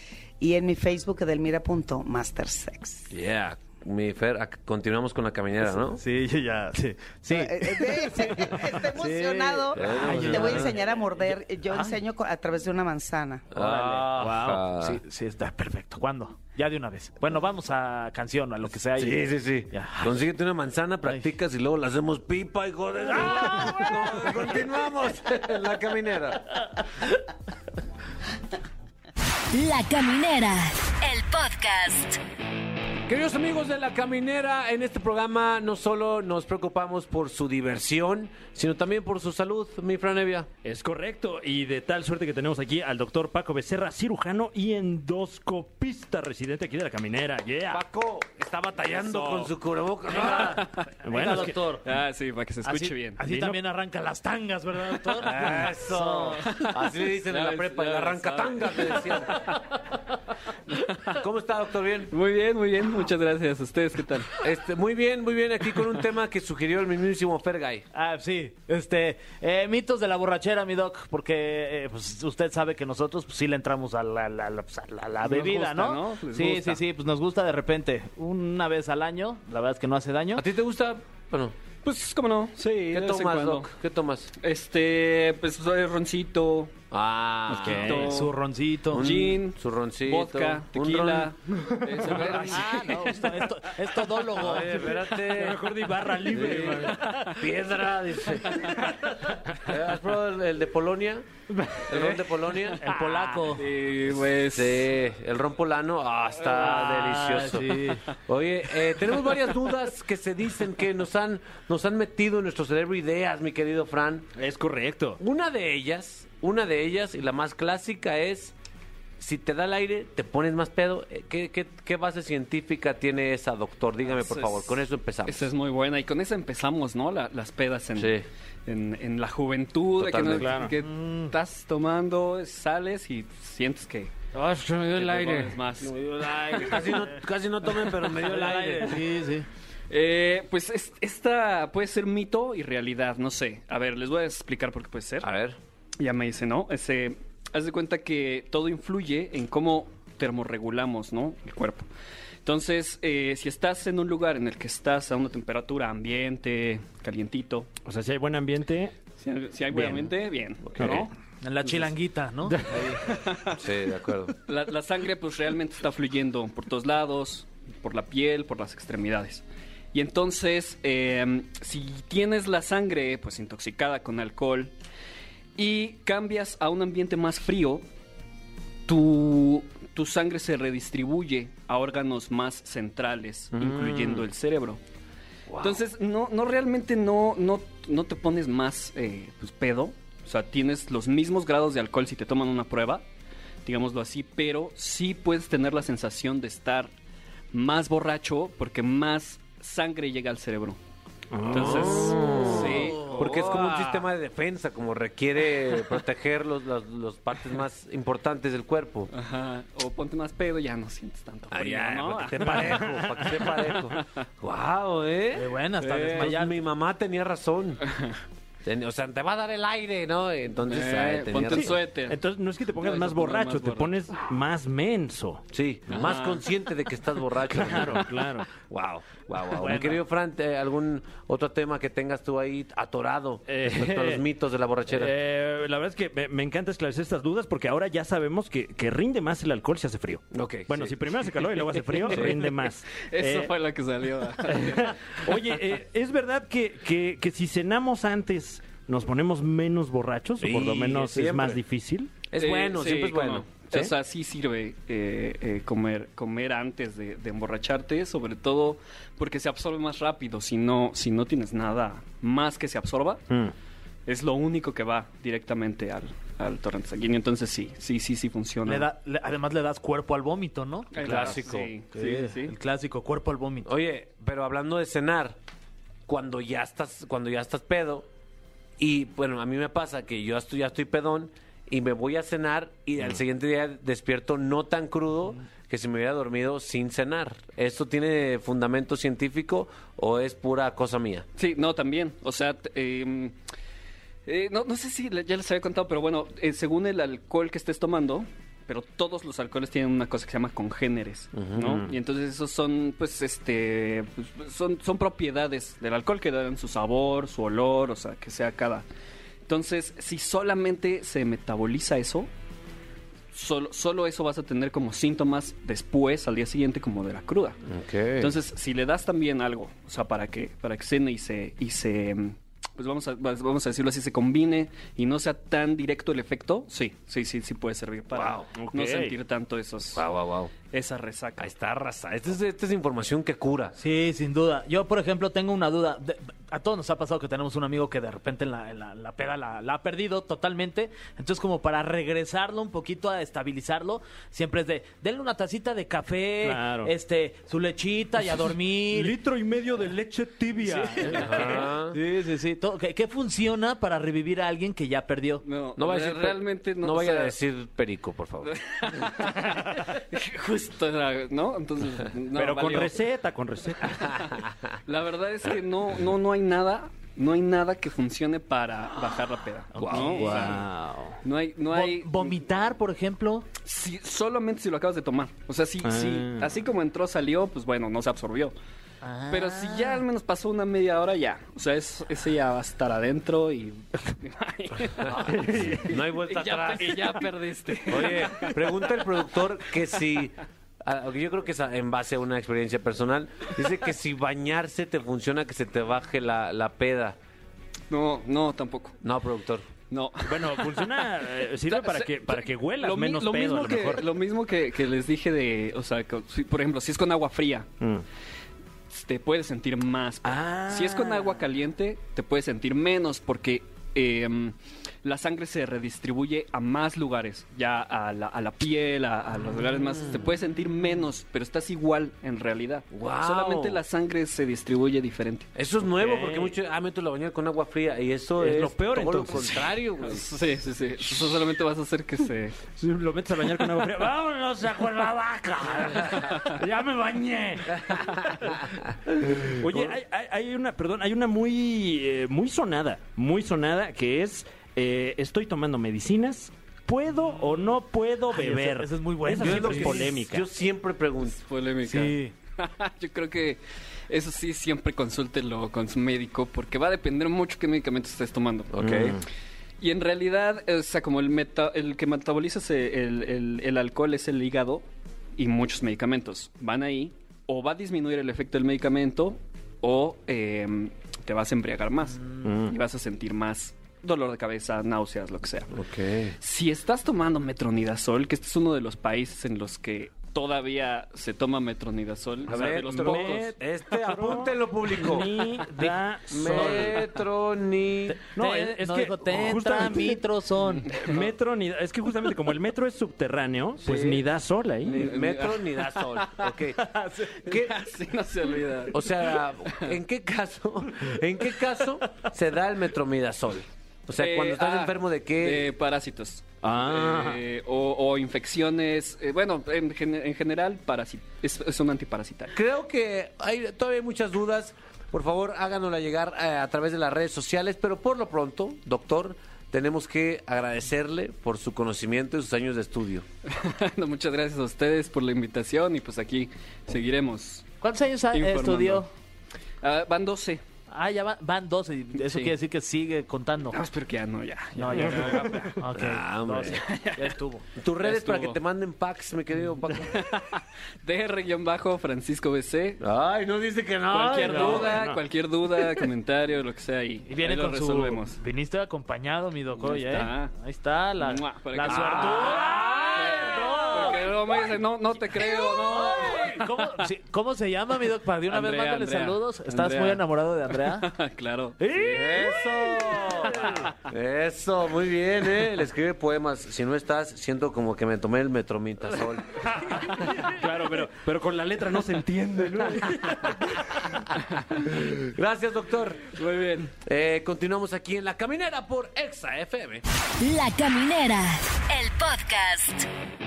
y en mi Facebook edelmira.mastersex. Yeah. Mi Fer, ac- continuamos con la caminera, ¿no? Sí, ya, sí. Sí. Eh, eh, eh, Está emocionado. Ay, Te voy a ya. enseñar a morder. Yo enseño co- a través de una manzana. Ah, Ajá. wow. Sí, sí, está perfecto. ¿Cuándo? Ya de una vez. Bueno, vamos a canción, a lo que sea. Sí, sí, sí. Ya. Consíguete una manzana, practicas y luego la hacemos pipa, hijo de. ¡Ah, No, continuamos en la caminera. La Caminera, el podcast. Queridos amigos de La Caminera, en este programa no solo nos preocupamos por su diversión, sino también por su salud, mi franevia. Es correcto, y de tal suerte que tenemos aquí al doctor Paco Becerra, cirujano y endoscopista residente aquí de la caminera. Yeah. Paco está batallando Eso. con su cubrebocas. Bueno, es que- doctor. Ah, sí, para que se escuche Así, bien. así Dilo. también arranca las tangas, ¿verdad, doctor? Eso. Así le dicen en la Sabes, prepa, el ya arranca tanga, te decían. ¿Cómo está, doctor? ¿Bien? Muy bien, muy bien. Muchas gracias. ¿Ustedes qué tal? Este, muy bien, muy bien. Aquí con un tema que sugirió el mismísimo Fergay. Ah, sí. Este, eh, mitos de la borrachera, mi doc, porque eh, pues, usted sabe que nosotros pues, sí le entramos a la, la- la- pues, a la- la Nos bebida, gusta, ¿no? ¿no? Les Sí, gusta. sí, sí, pues nos gusta de repente. Una vez al año, la verdad es que no hace daño. ¿A ti te gusta? Bueno, Pues, ¿cómo no? Sí, ¿qué de vez en tomas, cuando. Doc? ¿Qué tomas? Este, pues, eh, roncito, Ah, mosquito, Su roncito. gin, su roncito, vodka, un tequila. eh, Ah, no, esto- esto- es todólogo. espérate. Mejor de barra libre. man. Piedra, dice. ¿Has probado el, el de Polonia? ¿Eh? ¿El ron de Polonia? El polaco. eh, pues, Sí, el ron polano, ah, está delicioso. Oye, eh, tenemos varias dudas que se dicen que nos han, nos han metido en nuestro cerebro ideas, mi querido Fran. Es correcto. Una de ellas, una de ellas y la más clásica es, si te da el aire, te pones más pedo. Eh, ¿Qué, qué- qué base científica tiene esa, doctor? Dígame, por Eso favor, es- con eso empezamos. Esa es muy buena. Y con esa empezamos, ¿no? La- las pedas en, Sí. en, en la juventud. de que no- Totalmente. Mm. Claro. Que, estás tomando, sales y sientes Ah, que... me dio el aire. Más. Casi no, casi no tomen, pero me dio el aire. Sí, sí. Eh, pues es- esta puede ser mito y realidad, no sé. A ver, les voy a explicar por qué puede ser. A ver. Ya me dice, ¿no? Ese, haz de cuenta que todo influye en cómo termorregulamos, ¿no? El cuerpo. Entonces, eh, si estás en un lugar en el que estás a una temperatura ambiente, calientito, O sea, si hay buen ambiente, si, si hay Bien. buen ambiente, bien, ¿no? En la chilanguita, ¿no? Sí, de acuerdo. La, la sangre pues realmente está fluyendo por todos lados, por la piel, por las extremidades. Y entonces, eh, si tienes la sangre pues intoxicada con alcohol y cambias a un ambiente más frío, tu, tu sangre se redistribuye a órganos más centrales, incluyendo el cerebro. Entonces, no, no realmente no, no, no te pones más eh, pues, pedo. O sea, tienes los mismos grados de alcohol si te toman una prueba, digámoslo así, pero sí puedes tener la sensación de estar más borracho porque más sangre llega al cerebro. Entonces, Oh. sí. Porque es como un sistema de defensa, como requiere proteger los, los, los partes más importantes del cuerpo. Ajá. O ponte más pedo, ya no sientes tanto Ah, frío, ¿no? para que esté parejo, para que esté parejo. Wow, Qué eh. buena, hasta Pues, desmayar. mi mamá tenía razón. Ten- O sea, te va a dar el aire, ¿no? Entonces, Eh, ay, tenía ponte el razón. suéter. entonces no es que te pongas No, más eso pone borracho, más te borracho. pones más menso. Sí, más consciente de que estás borracho. Claro, claro. Wow, wow, wow. Mi querido Fran, eh, ¿algún otro tema que tengas tú ahí atorado Eh, respecto a los mitos de la borrachera? Eh, la verdad es que me, me encanta esclarecer estas dudas porque ahora ya sabemos que, que rinde más el alcohol si hace frío. Ok, bueno, sí. si primero hace calor y luego hace frío, rinde más. Eso Eh, fue la que salió. Oye, eh, ¿es verdad que, que- que si cenamos antes nos ponemos menos borrachos? o por lo Sí, menos siempre. es más difícil. es Eh, bueno, sí, siempre es cómo bueno. no. O sea, sí sirve eh, eh, comer, comer antes de, de emborracharte, sobre todo porque se absorbe más rápido. Si no, si no tienes nada más que se absorba, Mm. es lo único que va directamente al, al torrente sanguíneo. Entonces sí, sí, sí, sí funciona. Le da- le- además le das cuerpo al vómito, ¿no? Claro, clásico. Sí, sí, Sí, sí. El clásico, cuerpo al vómito. Oye, pero hablando de cenar, cuando ya estás, cuando ya estás pedo, y bueno, a mí me pasa que yo estoy, ya estoy pedón y me voy a cenar y al siguiente día despierto no tan crudo que si me hubiera dormido sin cenar. ¿Esto tiene fundamento científico o es pura cosa mía? Sí, no, también. O sea, t- eh, eh, no, no sé si le- ya les había contado, pero bueno, eh, según el alcohol que estés tomando, pero todos los alcoholes tienen una cosa que se llama congéneres, ¿no? Y entonces esos son, pues, este, pues, son, son propiedades del alcohol que dan su sabor, su olor, o sea, que sea cada. Entonces, si solamente se metaboliza eso, solo, solo eso vas a tener como síntomas después, al día siguiente, como de la cruda. Entonces, si le das también algo, o sea, para que, para que cene y se, y se mm, pues vamos a, vas- vamos a decirlo así, se combine y no sea tan directo el efecto, sí, sí, sí, sí puede servir para Wow, ok. no sentir tanto esos, wow, wow. esa resaca. Ahí está, raza. Esta es, esta es información que cura. Sí, sin duda. Yo, por ejemplo, tengo una duda. De- a todos nos ha pasado que tenemos un amigo que de repente en la, en la- la peda la, la ha perdido totalmente. Entonces, como para regresarlo un poquito a estabilizarlo, siempre es de denle una tacita de café, Claro. este, su lechita y a dormir. Litro y medio de leche tibia. Ajá. sí, sí, sí. Todo- ¿qué, qué funciona para revivir a alguien que ya perdió? No vaya a re- decir, realmente no. no o vaya sea, a decir perico, por favor. Justo, era, ¿no? Entonces, no, Pero con valió. receta, con receta. La verdad es que no, no, no hay nada, no hay nada que funcione para bajar la peda. ¿no? O sea, no hay, no Vo- hay. vomitar, por ejemplo. si- solamente si lo acabas de tomar. O sea, si, si- Ah. así como entró, salió, pues bueno, no se absorbió. Pero si ya al menos pasó una media hora, ya. O sea, es, ese ya va a estar adentro y. No hay vuelta Y ya- atrás. y ya perdiste. Oye, pregunta el productor que si. ah, Yo creo que es a- en base a una experiencia personal. Dice que si bañarse te funciona que se te baje la, la peda. No, no, tampoco. No, productor. No. Bueno, funciona, eh, sirve Está- para se- que, para que huelas lo mi- menos lo pedo, mismo a lo que, mejor. lo mismo que, que les dije de, o sea, con- si- por ejemplo, si es con agua fría, Mm. te puedes sentir más. Si es con Ah. agua caliente, te puedes sentir menos porque eh, la sangre se redistribuye a más lugares, ya a la, a la piel, a, a los lugares más. Mm. Te puedes sentir menos, pero estás igual en realidad. Guau. Solamente la sangre se distribuye diferente. Eso es nuevo Ok. porque muchos. Ah, meto la bañar con agua fría. Y eso Es es, lo peor, todo lo entonces. contrario, güey. Sí, sí, sí. Eso solamente vas a hacer que se... Si Lo metes a bañar con agua fría. ¡Vámonos a Cuernavaca! ¡Ya me bañé! Oye, hay, hay- hay una, perdón, hay una muy, eh, muy sonada, muy sonada, que es, eh, estoy tomando medicinas, ¿puedo o no puedo beber? esa- esa es muy buena. Yo Esa siempre lo es que- polémica. Yo siempre pregunto. Polémica. Yo creo que eso sí, siempre consúltelo con su médico, porque va a depender mucho qué medicamento estés tomando. Mm. Ok. Y en realidad, o sea, como el, meta- el que metaboliza ese- el, el- el alcohol es el hígado y muchos medicamentos van ahí, o va a disminuir el efecto del medicamento, o eh, te vas a embriagar más y vas a sentir más dolor de cabeza, náuseas, lo que sea. Ok. Si estás tomando metronidazol, que este es uno de los países en los que todavía se toma metronidazol, A o sea, ver, de los met- pocos. este apúntelo público. Ni da sol. Metro ni. No, Te- es- es no que dijo "Te entra justamente- mitrozón". Metro ni es que justamente como el metro es subterráneo, pues Sí. ni da sol ahí. Ni metro ni da sol. Ok. ¿Qué- Así no se olvida. o sea, ¿en qué caso, en qué caso se da el metromidazol? O sea, Eh, cuando estás ah, enfermo de qué. De parásitos. Ah. Eh, o, o infecciones. eh, bueno, en, gen- en general, parasi- es, es un antiparasitario. Creo que hay todavía hay muchas dudas. Por favor, háganosla llegar eh, a través de las redes sociales, pero por lo pronto, doctor, tenemos que agradecerle por su conocimiento y sus años de estudio. No, muchas gracias a ustedes por la invitación y pues aquí seguiremos. ¿Cuántos años ha- Informando. eh, estudió? Ah, van 12. Ah, ya va- van 12. y Eso Sí. quiere decir que sigue contando. No, Ah, espero que ya no, ya. No, ya, no. Ok, Ah, hombre. 12. Ya estuvo. Tus redes estuvo. para que te manden packs, mi querido Paco. DR-Bajo Francisco BC. Ay, no dice que no. Cualquier no, duda, no. cualquier duda, comentario, lo que sea. Y, Y viene ahí lo con resolvemos. su... Viniste acompañado, mi docoy, Ahí ¿eh? está. Ahí está la, Mua, para la que- suertuda. Porque luego me dicen, no, no te creo, no. ¿Cómo, sí, cómo se llama, mi doc? Para de una vez Andrea, mándale Andrea. saludos. ¿Estás Andrea. ¿eh? muy enamorado de Andrea? claro. ¿Eh? Pues, Eso. Eso, muy bien, ¿eh? Le escribe poemas. Si no estás, siento como que me tomé el metromitazol. Claro, pero, pero con la letra no se entiende, ¿no? Gracias, doctor. Muy bien. Eh, continuamos aquí en La Caminera por Exa FM. La Caminera, el podcast.